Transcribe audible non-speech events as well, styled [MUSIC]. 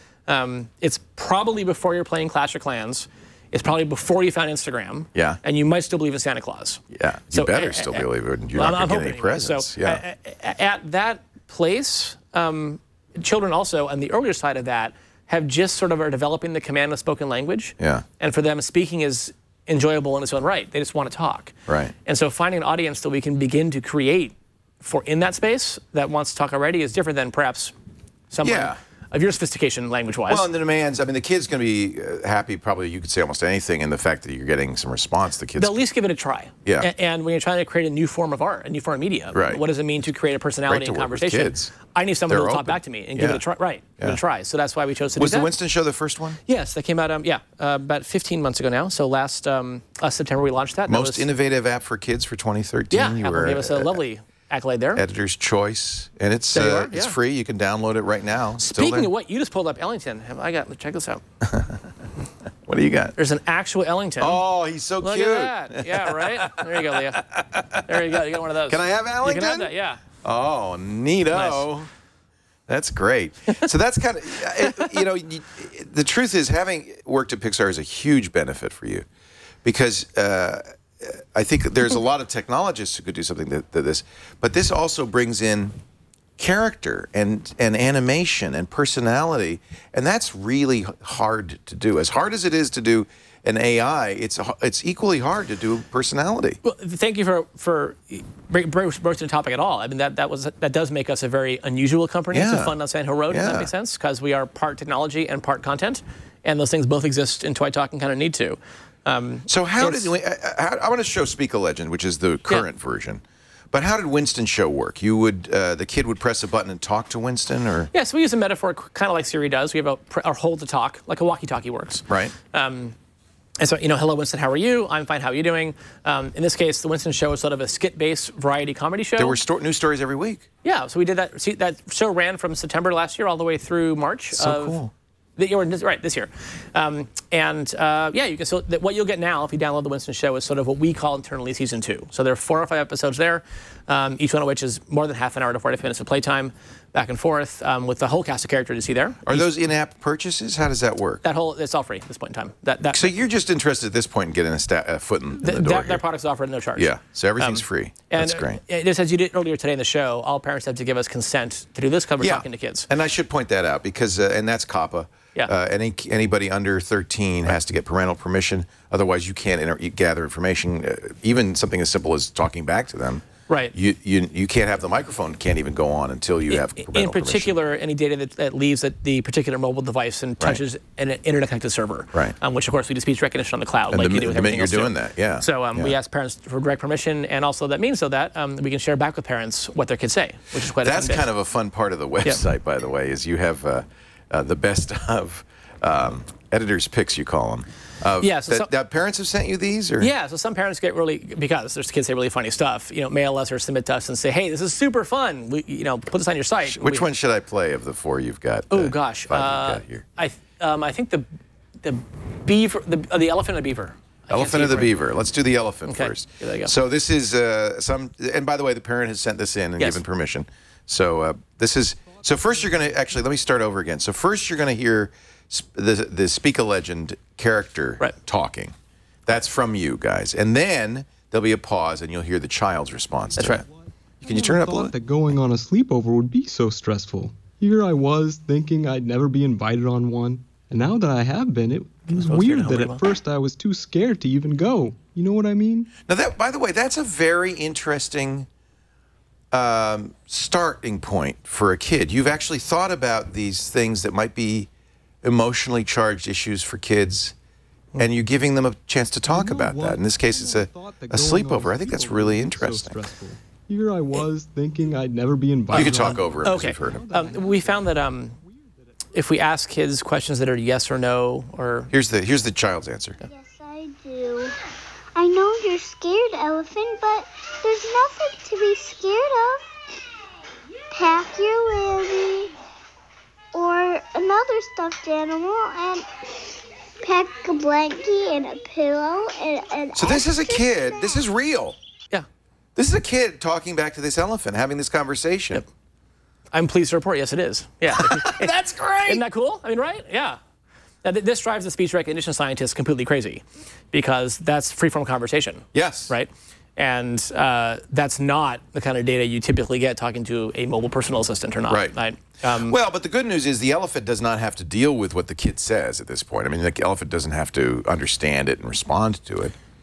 um, it's probably before you're playing Clash of Clans. It's probably before you found Instagram. Yeah. And you might still believe in Santa Claus. Yeah, you So, better uh, still uh, believe it. You're well, not going to get any presents. So yeah. a- a- at that place, um, children also on the earlier side of that have just sort of are developing the command of spoken language. Yeah. And for them, speaking is enjoyable in its own right. They just want to talk. Right. And so finding an audience that we can begin to create for in that space that wants to talk already is different than perhaps someone Yeah. Of your sophistication language-wise. Well, and the demands. I mean, the kid's going to be uh, happy. Probably, you could say almost anything, and the fact that you're getting some response, the kids. They'll at least give it a try. Yeah. A- And, when you're trying to create a new form of art, a new form of media, Right. what does it mean to create a personality and conversation? kids. I need someone who'll talk back to me and give it a try. Right. Give it a try. So that's why we chose to was do the. Winston show the first one? Yes, that came out. Um, yeah, uh, about 15 months ago now. So last um, last September we launched that. That Most was- innovative app for kids for 2013. Yeah, you Apple were gave us a uh, lovely accolade there. editor's choice, and it's uh, are, it's free. You can download it right now. Speaking of what, you just pulled up Ellington. Have I got? Check this out. [LAUGHS] what do you got? There's an actual Ellington. Oh, he's so Look cute. at that. Yeah, right. There you go, Leah. There you go. You got one of those. Can I have You Ellington? can have that. Yeah. Oh, neato. That's great. So that's kind of, [LAUGHS] you know, you, the truth is having worked at Pixar is a huge benefit for you because uh, I think there's a lot of technologists who could do something to, to this, but this also brings in character and, and animation and personality, and that's really hard to do. As hard as it is to do an AI, it's it's equally hard to do personality. Well, thank you for for broaching the topic at all. I mean that that was that does make us a very unusual company Yeah. to fund on Sand Hill Road. Does Yeah. that make sense? Because we are part technology and part content, and those things both exist in ToyTalk and kind of need to. Um, So how did we, I, I, I want to show SpeakaLegend, which is the current version. But how did Winston show work? You would uh, the kid would press a button and talk to Winston, or yes, we use a metaphor kind of like Siri does. We have a our hold to talk, like a walkie-talkie works. right? Um, and so, you know, hello, Winston, how are you? I'm fine, how are you doing? Um, in this case, the Winston show is sort of a skit-based variety comedy show. there were sto- new stories every week. Yeah, so we did that. See, that show ran from September last year all the way through March. So of, cool. The, this- right, this year. Um, and uh, yeah, you can. So that what you'll get now if you download the Winston Show is sort of what we call internally season two. So there are four or five episodes there, um, each one of which is more than half an hour to 40 minutes of playtime, back and forth, um, with the whole cast of characters you see there. Are Each- those in-app purchases? How does that work? that whole it's all free at this point in time. That that So you're just interested at this point in getting a, sta- a foot in, the th- door that, that product's offered at no charge. Yeah, so everything's Um, free. And That's great. just as you did earlier today in the show, all parents have to give us consent to do this we're yeah, talking to kids. and I should point that out because, uh, and that's COPPA. Yeah. Uh, any anybody under 13 has to get parental permission. Otherwise, you can't inter- gather information. Uh, even something as simple as talking back to them. Right. You you you can't have the microphone. Can't even go on until you have parental in particular, any data that, that leaves at the particular mobile device and Right. touches an internet connected server. Right. Um, which, of course, we do speech recognition on the cloud, And like the you do with everything you're doing too. that, yeah. So um, we ask parents for direct permission, and also that means so that um, we can share back with parents what their kids say, which is quite a That's kind of a fun part of the website, by the way, is you have uh, uh, the best [LAUGHS] of um, editors' picks, you call them. Of, Yeah, so that, some- that parents have sent you these, or Yeah, so some parents get really because there's kids say really funny stuff. You know, mail us or submit to us and say, "Hey, this is super fun. We, you know, put this on your site." which We- one should I play of the four you've got? Oh gosh, uh, got here. I um, I think the the beaver, the, uh, the elephant and the beaver. I Elephant or the beaver? Let's do the elephant Okay, first. there you go. So this is uh, some, and by the way, the parent has sent this in and Yes. given permission. So uh, this is. So first, you're going to actually let me start over again. So first, you're going to hear the the SpeakaLegend character Right. talking. That's from you guys, and then there'll be a pause, and you'll hear the child's response. That's to right. it. Can you turn it up a thought little? that going on a sleepover would be so stressful. Here I was thinking I'd never be invited on one, and now that I have been, it It was weird that at well. first I was too scared to even go. You know what I mean? Now, that, by the way, that's a very interesting um, starting point for a kid. You've actually thought about these things that might be emotionally charged issues for kids, and you're giving them a chance to talk You know about what? that. In this case, it's I a, never thought that a sleepover. I think that's really would be so interesting. Here I was thinking I'd never be invited. You could talk over it Okay. heard. Um, we found that um, if we ask kids questions that are yes or no, or Here's the here's the child's answer. Yes, I do. I know you're scared, elephant, but there's nothing to be scared of. Pack your wheelie or another stuffed animal and pack a blanket and a pillow and an So this is a extra kid. This is real. yeah, This is a kid talking back to this elephant, having this conversation. Yep. I'm pleased to report. Yes, it is. Yeah, [LAUGHS] That's great. isn't that cool? I mean, right? Yeah. Now, th- this drives the speech recognition scientists completely crazy, because that's free-form conversation. yes. right? And uh, that's not the kind of data you typically get talking to a mobile personal assistant or not. Right. Um, Well, but the good news is the elephant does not have to deal with what the kid says at this point. I mean, the elephant doesn't have to understand it and respond to it.